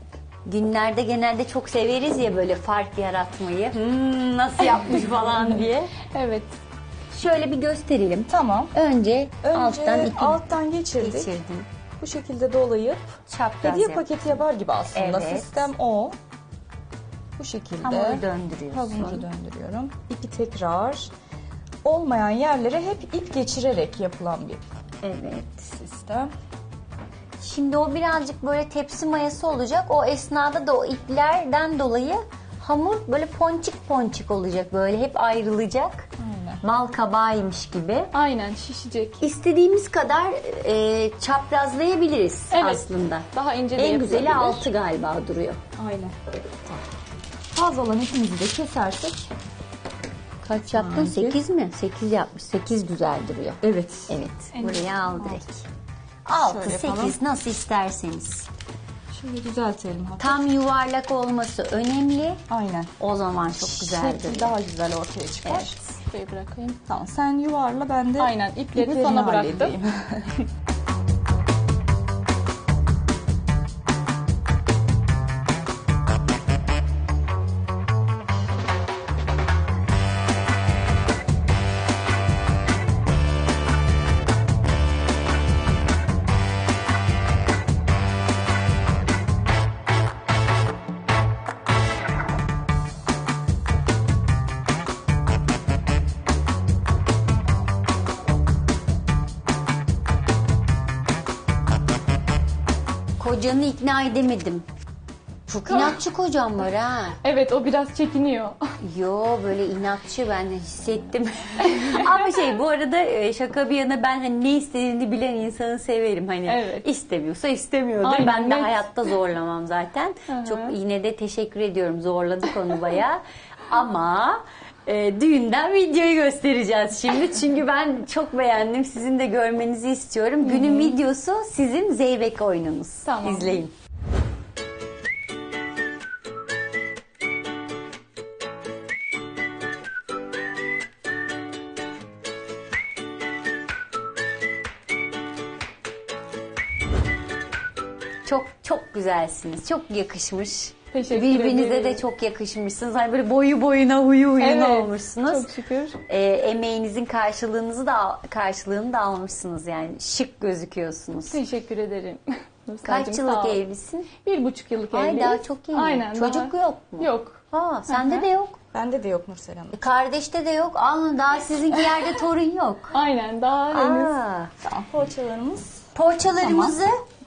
Günlerde genelde çok severiz ya böyle fark yaratmayı. Hmm, nasıl yapmış falan diye. Evet. Şöyle bir gösterelim. tamam. Önce, Önce alttan ipi alttan geçirdik. geçirdim. Bu şekilde dolayıp Çapraz hediye yap. paketi yapar gibi aslında. Evet. Sistem o. Bu şekilde. Hamuru döndürüyorsun. Hamuru döndürüyorum. İpi tekrar olmayan yerlere hep ip geçirerek yapılan bir Evet. sistem. Şimdi o birazcık böyle tepsi mayası olacak. O esnada da o iplerden dolayı hamur böyle ponçik ponçik olacak. Böyle hep ayrılacak. Aynen. Bal kabağıymış gibi. Aynen şişecek. İstediğimiz kadar e, çaprazlayabiliriz Evet. aslında. Daha ince de En güzeli yapılabilir. altı galiba duruyor. Aynen. Fazla olan ipimizi de kesersek. Kaç yaptın? Sekiz. 8 mi? 8 yapmış. 8 güzel duruyor. Evet. Evet. En buraya al direkt. 6, Şöyle 8 yapalım. nasıl isterseniz. Şöyle düzeltelim. hafif. Tam yuvarlak olması önemli. Aynen. O zaman çok güzel Şekli duruyor. daha güzel ortaya çıkar. Evet. Şurayı bırakayım. Tamam sen yuvarla ben de Aynen, iplerini sana bıraktım. Kocanı ikna edemedim. Çok inatçı kocam var ha. Evet, o biraz çekiniyor. Yo böyle inatçı ben de hissettim. Ama şey bu arada e, şaka bir yana ben hani ne istediğini bilen insanı severim. Hani Evet. istemiyorsa istemiyordur. Aynen, ben de net. hayatta zorlamam zaten. Çok yine de teşekkür ediyorum. Zorladık onu bayağı. Ama e, düğünden videoyu göstereceğiz şimdi. Çünkü ben çok beğendim. Sizin de görmenizi istiyorum. Günün videosu sizin zeybek oyununuz. Tamam. İzleyin. Çok çok güzelsiniz. Çok yakışmış. Teşekkür Birbirinize ederim. de çok yakışmışsınız. Hani böyle boyu boyuna huyu huyuna Evet, olmuşsunuz. Çok şükür. Ee, emeğinizin karşılığınızı da karşılığını da almışsınız yani. Şık gözüküyorsunuz. Teşekkür ederim. Kaç yıllık evlisin? Bir buçuk yıllık Ay evliyiz. daha çok yeni. Aynen. Çocuk daha- yok mu? Yok. Ha, sende Hı hı. de yok. Bende de yok Nursel Hanım. E, Kardeşte de yok. Alın daha sizinki yerde torun yok. Aynen daha henüz. Aa, Tamam poğaçalarımız. poğaçalarımızı